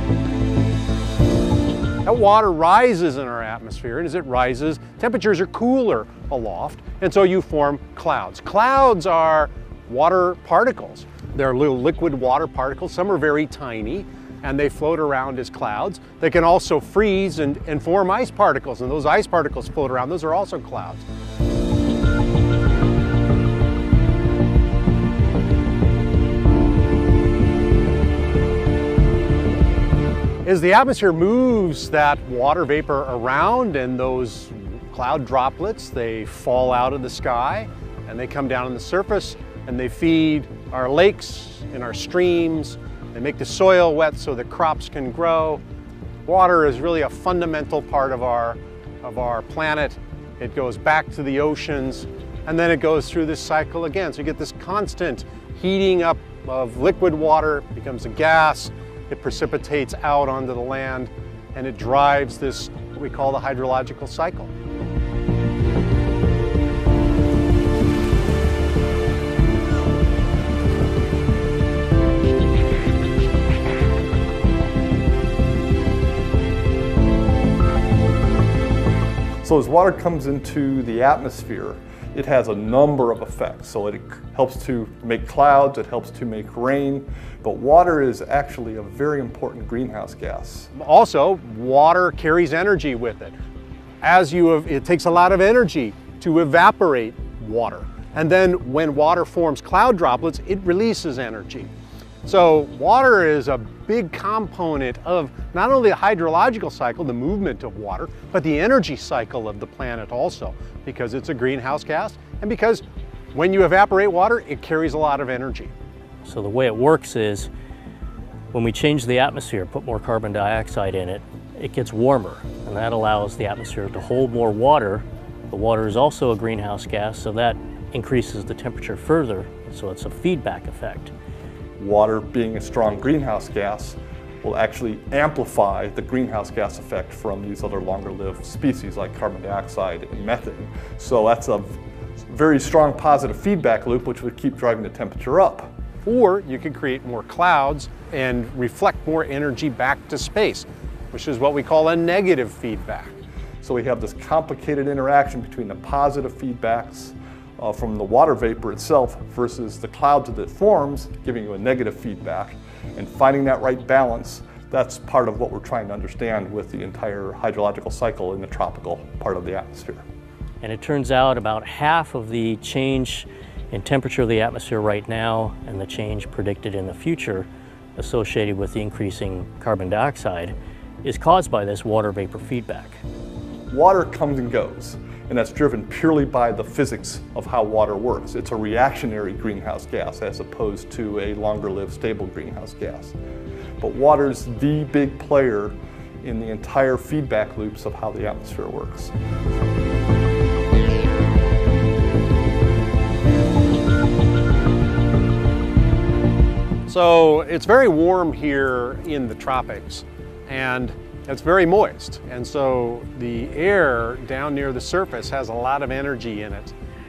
That water rises in our atmosphere, and as it rises, temperatures are cooler aloft, and so you form clouds. Clouds are water particles. They're little liquid water particles. Some are very tiny, and they float around as clouds. They can also freeze and, and form ice particles, and those ice particles float around. Those are also clouds. As the atmosphere moves that water vapor around and those cloud droplets, they fall out of the sky and they come down on the surface and they feed our lakes and our streams. They make the soil wet so the crops can grow. Water is really a fundamental part of our, of our planet. It goes back to the oceans and then it goes through this cycle again. So you get this constant heating up of liquid water, becomes a gas, it precipitates out onto the land, and it drives this, what we call the hydrological cycle. So as water comes into the atmosphere, it has a number of effects. So it helps to make clouds, it helps to make rain, but water is actually a very important greenhouse gas. Also, water carries energy with it. As you it takes a lot of energy to evaporate water. And then when water forms cloud droplets, it releases energy. So water is a big component of not only the hydrological cycle, the movement of water, but the energy cycle of the planet also, because it's a greenhouse gas and because when you evaporate water, it carries a lot of energy. So the way it works is when we change the atmosphere, put more carbon dioxide in it, it gets warmer and that allows the atmosphere to hold more water. The water is also a greenhouse gas, so that increases the temperature further, so it's a feedback effect water being a strong greenhouse gas will actually amplify the greenhouse gas effect from these other longer lived species like carbon dioxide and methane. So that's a very strong positive feedback loop which would keep driving the temperature up. Or you could create more clouds and reflect more energy back to space, which is what we call a negative feedback. So we have this complicated interaction between the positive feedbacks uh, from the water vapor itself versus the clouds that it forms, giving you a negative feedback. And finding that right balance, that's part of what we're trying to understand with the entire hydrological cycle in the tropical part of the atmosphere. And it turns out about half of the change in temperature of the atmosphere right now and the change predicted in the future associated with the increasing carbon dioxide is caused by this water vapor feedback. Water comes and goes and that's driven purely by the physics of how water works. It's a reactionary greenhouse gas as opposed to a longer lived stable greenhouse gas. But water's the big player in the entire feedback loops of how the atmosphere works. So it's very warm here in the tropics and it's very moist, and so the air down near the surface has a lot of energy in it.